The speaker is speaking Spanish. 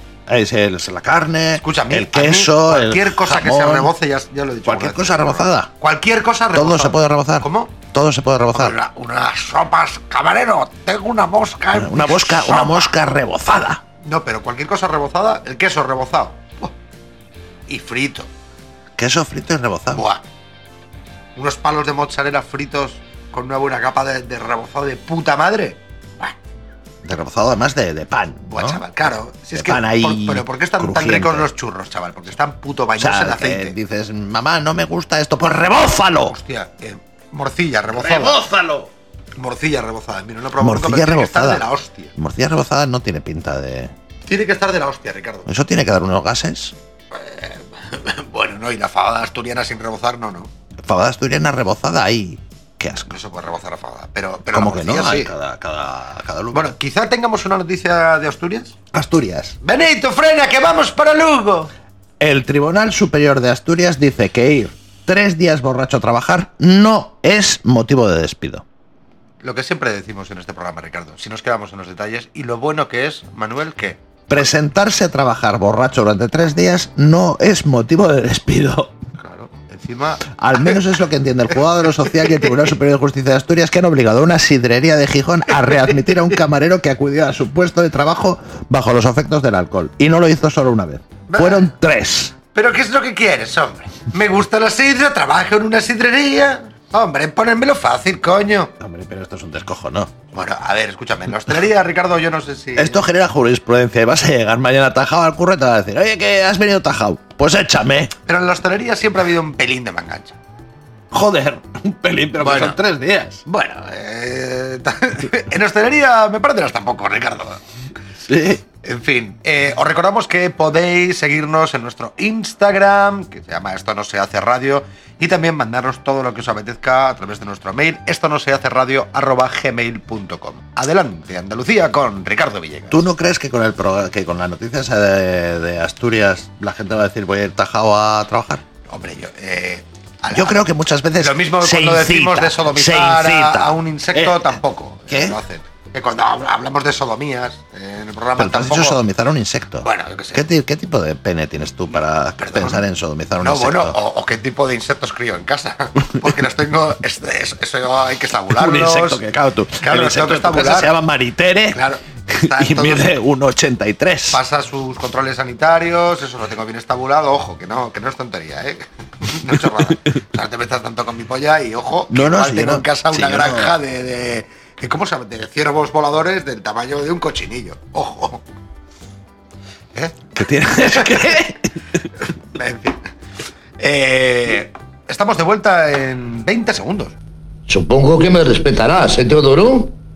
¿eh? Es, el- es la carne, Escucha, a mí- el a mí queso, el cualquier cosa que se jamón. reboce, ya, ya lo he dicho. alguna Cualquier vez. cosa rebozada. Cualquier cosa rebozada. Todo se puede rebozar. ¿Cómo? Todo se puede rebozar. Una- unas sopas, camarero, tengo una mosca. en Una mi mosca, sopa. una mosca rebozada. No, pero cualquier cosa rebozada, el queso rebozado. Buah. Y frito. Queso frito y rebozado. Buah. Unos palos de mozzarella fritos con una buena capa de, de rebozado de puta madre. Buah, De rebozado además de, de pan. buah, ¿no? chaval, claro. Si es De que, pan ahí por- pero ¿por qué están tan crujiente. ricos los churros, chaval? Porque están puto O bañados sea, eh, en que aceite. dices, mamá, no me gusta esto, pues rebófalo. Hostia, eh, morcilla rebozada. Morcilla rebozada. Mira, no he probado nunca, Morcilla pero Tiene rebozada. que estar de la hostia. Morcilla rebozada no tiene pinta de. Tiene que estar de la hostia, Ricardo. Eso tiene que dar unos gases. bueno, no, y la fabada asturiana sin rebozar, no, no. Fabada asturiana rebozada ahí. Qué asco. No se puede rebozar la fabada. Pero, pero Como la que no, morcilla hay sí. cada, cada, cada lugar. Bueno, quizá tengamos una noticia de Asturias. Asturias. Benito, frena, que vamos para Lugo. El Tribunal Superior de Asturias dice que ir tres días borracho a trabajar no es motivo de despido. Lo que siempre decimos en este programa, Ricardo, si nos quedamos en los detalles, y lo bueno que es, Manuel, que Presentarse a trabajar borracho durante tres días no es motivo de despido. claro, encima Al menos es lo que entiende el juzgado de lo social y el Tribunal Superior de Justicia de Asturias, que han obligado a una sidrería de Gijón a readmitir a un camarero que acudió a su puesto de trabajo bajo los efectos del alcohol. Y no lo hizo solo una vez. Fueron tres. ¿Pero qué es lo que quieres, hombre? Me gusta la sidra, trabajo en una sidrería. Hombre, ponérmelo fácil, coño. Hombre, pero esto es un descojo, ¿no? Bueno, a ver, escúchame. En la hostelería, Ricardo, yo no sé si. Esto genera jurisprudencia y vas a llegar mañana tajado al curro y te vas a decir, oye, que has venido tajado. Pues échame. Pero en la hostelería siempre ha habido un pelín de mangancha. Joder, un pelín, pero que Bueno. son tres días. Bueno, eh, en hostelería me parece tampoco, Ricardo. Sí. En fin, eh, os recordamos que podéis seguirnos en nuestro Instagram, que se llama Esto no se hace radio, y también mandarnos todo lo que os apetezca a través de nuestro mail, esto no se hace radio arroba gmail.com. Adelante, Andalucía con Ricardo Villegas. ¿Tú no crees que con, el proga- que con la noticia esa de, de Asturias la gente va a decir voy a ir tajado a trabajar? Hombre, yo... eh, a la- Yo creo que muchas veces. Lo mismo que se cuando decimos incita, de sodomizar se a, incita. a un insecto, Eh, tampoco. ¿Qué? eh, lo hacen. Que cuando habl- hablamos de sodomías eh, en el programa Pero te has tampoco... dicho sodomizar a un insecto. Bueno, yo qué sé. ¿Qué, ti- qué tipo de pene tienes tú para Perdón. pensar en sodomizar a un No, insecto? bueno, o, o qué tipo de insectos crío en casa. Porque los tengo. es- es- eso hay que un estabularlos. insecto que, claro, tú. Claro, el los tengo insecto que de tu casa estabular. se llama Maritere Claro, está y todo- mide 1,83. Pasa sus controles sanitarios, eso lo tengo bien estabulado. Ojo, que no, que no es tontería, ¿eh? No es chorrada. O sea, te metas tanto con mi polla y ojo, que No, no, igual si yo tengo no- en casa si una yo no- granja de, de, de- ¿Cómo se llama? De ciervos voladores del tamaño de un cochinillo. Ojo. ¿Eh? ¿Qué tienes? ¿Qué? En fin. Eh, estamos de vuelta en 20 segundos. Supongo que me respetarás, ¿eh, Teodoro?